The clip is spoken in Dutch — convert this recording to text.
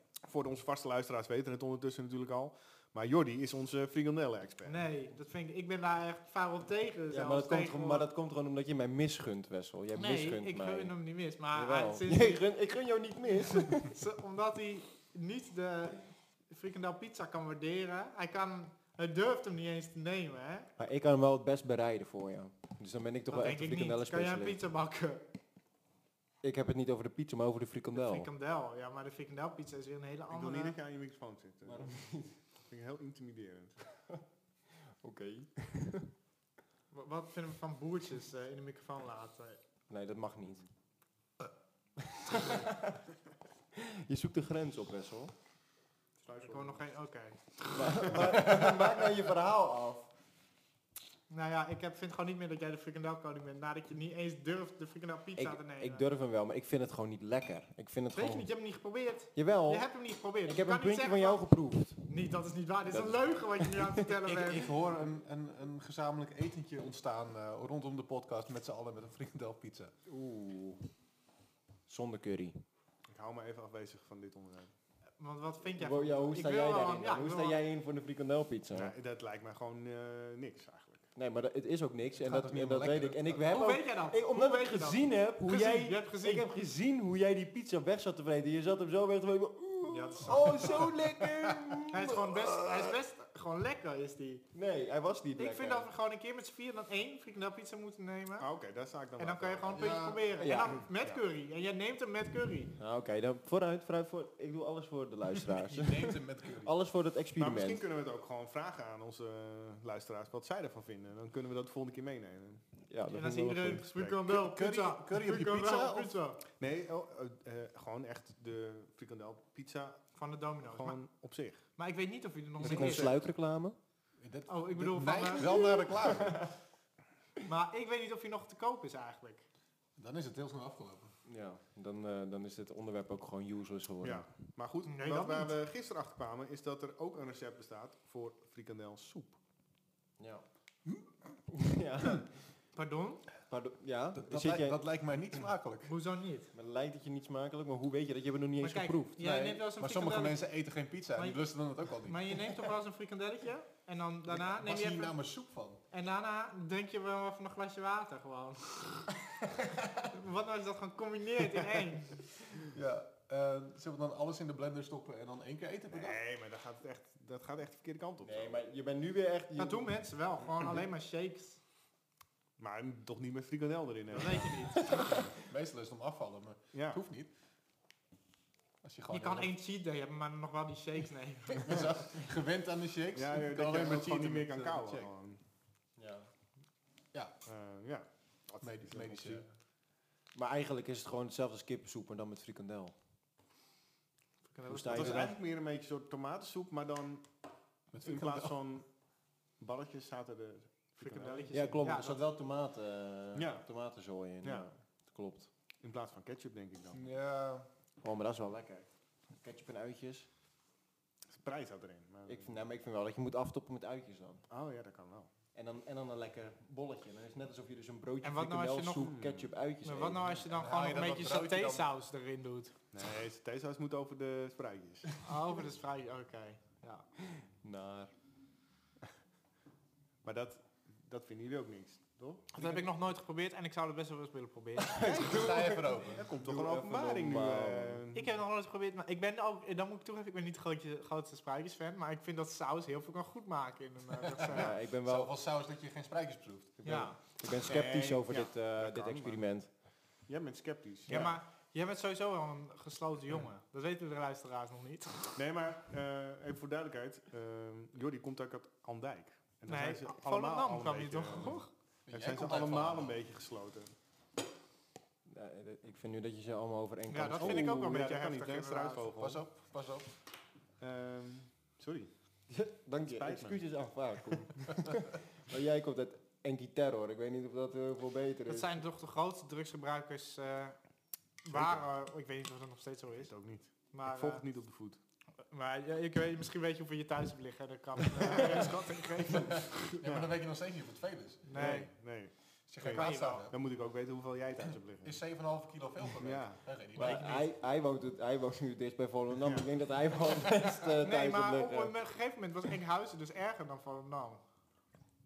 Voor onze vaste luisteraars weten het ondertussen natuurlijk al. Maar Jordi is onze frikandellen-expert. Nee, dat vind ik... Ik ben daar echt vaar op tegen. Ja, maar dat, zelfs komt, tegenwoordig. gewoon- maar dat komt gewoon omdat je mij misgunt, Wessel. Jij Nee, misgunt ik mij. gun hem niet mis. Maar Jawel. hij- sinds Jij die- gun- ik gun jou niet mis. Ze- omdat hij niet de frikandel pizza kan waarderen. Hij kan, hij durft hem niet eens te nemen, hè? maar ik kan hem wel het best bereiden voor jou. Dus dan ben ik toch dat wel echt denk een ik niet. Kan jij een frikandellenspecialist. pizza bakken? Ik heb het niet over de pizza, maar over de De frikandel. frikandel, ja, maar de frikandel pizza is weer een hele Ik wil niet andere. dat jij aan je microfoon zit. eh. Waarom Dat vind ik heel intimiderend. Oké. Wa- Wat vinden we van boertjes eh, in de microfoon laten? Nee, dat mag niet. je zoekt de grens op, Wessel. Ik hoor nog geen. Oké. Maak nou je verhaal af. Nou ja, ik heb, vind gewoon niet meer dat jij de frikandelkoning bent, nadat je niet eens durft de frikandel pizza Ik, te nemen. ik durf hem wel, maar ik vind het gewoon niet lekker. Ik vind het Weet je gewoon... niet, je hebt hem niet geprobeerd. Jawel, Je hebt hem niet ik geprobeerd. dus heb je een kan niet puntje van zeggen jou geproefd. Niet, dat is niet waar. Dit is Dat een is- leugen wat je nu aan het vertellen Ik, bent. ik hoor een, een, een gezamenlijk etentje ontstaan eh, rondom de podcast met z'n allen met een frikandelpizza. Oeh. Zonder curry. Ik hou me even afwezig van dit onderwerp. Want wat vind jij? Wow, van- ja, hoe ik sta wil jij wel- daarin? ja, dan? ik hoe wil sta wel- jij in voor de frikandelpizza? Nou, dat lijkt mij gewoon eh, niks eigenlijk. Nee, maar dat- het is ook niks Het en gaat dat, dus en dat helemaal weet ik. lekker. En ik we Hoe hebben ook, weet jij dat? ik, Hoe omdat ik weet je dat? gezien heb hoe Gezien, jij... je hebt gezien. Ik heb gezien hoe jij die pizza weg zat te vreten. Je zat hem zo weg te vreten. Oeh, Ja, dat is- oh, zo lekker. Hij is gewoon best, hij is best gewoon lekker is die. Nee, hij was Eh. niet Ik lekker. Oh, vind dat we gewoon een keer met z'n vier dan één frikandel pizza moeten nemen. Ah, Oké, daar sta ik dan En wel dan kan je voor. gewoon een puntje Ja. proberen. Ja. En dan met curry. En jij neemt hem met curry. Nou, Oké, dan vooruit, vooruit, voor. Ik doe alles voor de luisteraars. Je neemt hem met curry. alles voor dat Maar misschien experiment. kunnen we het ook gewoon vragen aan onze eh, luisteraars wat zij ervan vinden. Dan kunnen we dat de volgende keer meenemen. Ja, dat en dan vind zie ik wel iedereen goed. frikandel, Curry- pizza. curry op je frikandel, pizza of- pizza. Nee, oh, eh, eh, gewoon echt de frikandel pizza Van de domino's. Maar, gewoon op zich. maar ik weet niet of jullie er nog Is meer het een is. sluikreclame? Dit- Oh, ik dit bedoel, van, neigt eh, wel naar reclame. Maar ik weet niet of hij nog te koop is eigenlijk. Dan is het heel snel afgelopen. Ja, dan, eh, dan is dit onderwerp ook gewoon useless geworden. Ja. Maar goed, Nee, wat dat waar niet. we gisteren achter kwamen is dat er ook een recept bestaat voor frikandel soep. Ja. ja. Pardon? Pardon, ja? Dat, Zit dat lijkt, jij- dat lijkt mij niet smakelijk. Hoezo niet? Maar lijkt het je niet smakelijk, maar hoe weet je dat? Je hebt het nog niet Maar eens kijk, geproefd. jij Nee, neemt wel eens een maar sommige frikandelletje- mensen eten geen pizza en Maar die je- lusten dan het ook al niet. Maar je neemt toch wel eens een frikandelletje? En dan daarna neem Was je hier even... nou maar soep van? En daarna drink je wel even een glasje water gewoon. Wat nou is dat gewoon combineerd in één? Ja. eh, zullen we dan alles in de blender stoppen en dan één keer eten per dag? Nee, maar dat gaat, het echt, dat gaat echt de verkeerde kant op. Nee, zo. maar je bent nu weer echt... Je, Dat doen mensen wel, gewoon alleen maar shakes. Maar toch niet met frikandel erin. hè? Dat weet je niet. Meestal is het om afvallen, maar Ja. het hoeft niet. Als je gewoon Je kan één cheat day hebben, maar nog wel die shakes nemen. Je bent zo gewend aan de shakes. Ja, Je ja, kan dat je alleen maar het gewoon niet cheaten meer met, kan eh, kauwen. shake. gewoon. Ja. Eh, ja. Dat Medisch, is een medisch, optie. eh, Maar eigenlijk is het gewoon hetzelfde als kippensoep, maar dan met frikandel. Hoe sta Het je was erbij? eigenlijk meer een beetje een soort tomatensoep, maar dan met in frikandel. plaats van balletjes zaten er frikandelletjes. Frikandelletjes. Ja, in. klopt. Ja, er zat wel tomaten, eh, Ja. tomatenzooi in. Ja. Ja. dat klopt. In plaats van ketchup denk ik Hm. dan. Ja, Oh, maar dat is wel lekker. Ketchup en uitjes. De prijs zat erin. Maar Ik vind, nou, maar ik vind wel dat je moet aftoppen met uitjes dan. Oh ja, dat kan wel. En dan, en dan een lekker bolletje. Dan is het net alsof je dus een broodje En wat nou als je frikandelsoep, nog- ketchup, uitjes Maar wat nou als je dan Ja, gewoon ja, een dat beetje broodje dan. satésaus erin doet? Nee, theesaus moet over de spruitjes. Oh, dat is vrij, oké. Ja. eet. Naar. Maar dat, dat vinden jullie ook niks, toch? Dat heb ik nog nooit geprobeerd en ik zou het best wel eens willen proberen. Sta je voorover. Er komt toch Doe een even openbaring nu. normaal. eh. Ik heb het nog nooit geprobeerd, maar ik ben ook, dan moet ik toegeven, ik ben niet de grootje, grootste spruitjesfan, maar ik vind dat saus heel veel kan goed maken in een eh, wedstrijd. Ja, ik ben wel Zoveel saus dat je geen spruitjes proeft. Ik ben- ja. ik ben sceptisch Nee, over ja, dit, eh, dat dit kan, experiment. Jij bent sceptisch. Ja, maar jij bent sowieso wel een gesloten jongen. Dat weten de luisteraars nog niet. Nee, maar eh, even voor duidelijkheid. eh Jordi komt ook uit Andijk. En daar zijn Nee, ze allemaal Volendam al kwam een je beetje, toch? hoor? Daar Jij zijn ze komt uit allemaal Volendam. een beetje gesloten. Ja, eh, ik vind nu dat je ze allemaal over één Ja, kant Oh. dat gooit. vind ik ook wel Oeh, een ja, beetje dat kan niet, heftig hè, inderdaad. struisvogel. Pas op, pas op. Ehm, sorry. Dank je. Spijt me. Excuses aanvaard, Koen. maar jij komt uit Enki Terror. Ik weet niet of dat heel veel eh, beter Dat is. zijn toch de grootste drugsgebruikers eh, waren, ik weet niet of dat nog steeds zo is. Is ook niet. Maar, ik volg eh, het niet op de voet. maar ja, ik weet, misschien weet je hoeveel je thuis hebt liggen, dat kan ik eh, een schatting geven. Ja, maar dan weet je nog steeds niet wat veel is. Nee, Nee. Als je Oké. geen kwaad staat hebt, Dan moet ik ook weten hoeveel jij thuis hebt liggen. is 7,5 kilo veel per week. Ja. Dat weet ik niet. Maar hij, hij, woont het, hij woont nu dicht bij Volendam. Ja. Ik denk dat hij wel het best eh, nee thuis op maar op liggen. een gegeven moment was Enkhuizen dus erger dan Volendam.